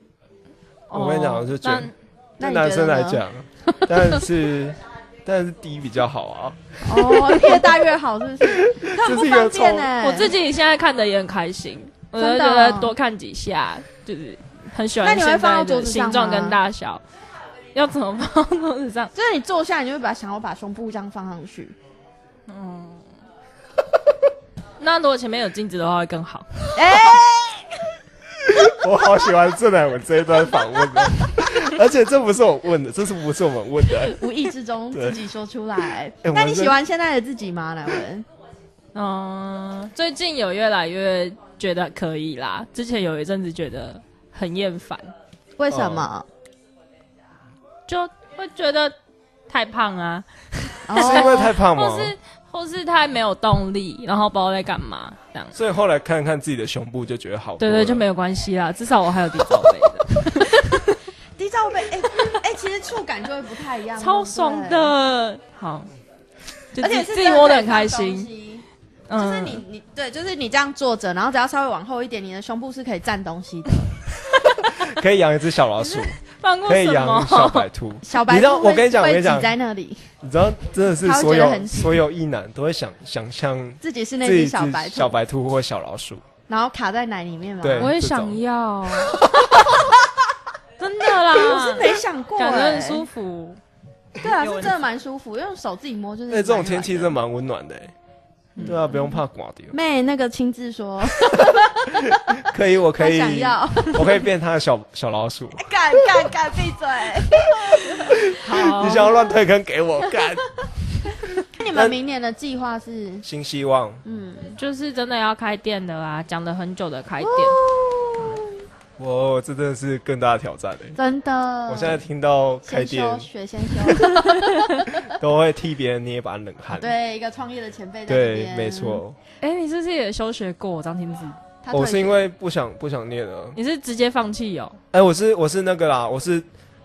哦，我跟你讲我就觉得那那你觉得对男生来呢讲，但是但是低比较好啊。哦， 越大越好，是不 是？他很这不是一个方便从哎，我自。己现在看的也很开心，我就真的觉哦得多看几下，就是很喜那欢你会现放到在桌的子上形状吗跟大小。要怎么放到桌子上？ 就是你坐下，你就会把想要把胸部这样放上 去。嗯 那如果前面有镜子的话会更好。哎、我好喜欢郑乃文这一段访问的，而且这不是我问的，这是不是我们问的？无意之中对自己说出来。哎我那们你这喜欢现在的自己吗，乃文？嗯，最近有越来越觉得可以啦，之前有一阵子觉得很厌烦，为什么？就会觉得太胖啊，哦哦 是因为太胖吗或？是或是太没有动力，然后不知道在干嘛这样。所以后来看看自己的胸部就觉得好多对了。对，就没有关系啦，至少我还有底罩杯的，低罩杯，哎、哎、其实触感就会不太一样，超爽对不的。好，就对，而且是自自真己的摸得很可开以放东心。西。就嗯是你，你对，就是你这样坐着，然后只要稍微往后一点，你的胸部是可以站东西 的。可以养一只小老鼠，放过可以什养小么？白兔。 小白你知道兔会我跟你讲我会跟你讲挤在那里，你知道，真的是他会所觉得有很喜所有异男都会想 想象自己是那自只己是小白兔，小白兔或小老鼠。然后卡在奶里面嘛。对我也这种想要， 真的啦，我是没想过、感觉哎很舒服。对啊，是真的蛮舒服，用手自己摸就是。哎，这种天气真的么蛮温暖的欸，嗯对啊，不用怕刮掉。妹那个亲自 说，可以，我可她以，想要， 我可以变他的小小老鼠。干干 干，闭嘴！好哦你，想要乱推坑给我干？你那们明年的计划是？ 新希望，嗯，就是真的要开店的啦，讲了很久的开店，哦哇，这真的是更大的挑战哎、真的。我现在听到开嗯先休店学先 休，都会替别人捏一把冷汗。对一个创业的前辈在这对，边没。错，哎、你是不是也休学过张天志？他我退是因学为不想不想啊念了。你是直接放弃哦？哎、我是我是那个啦，我是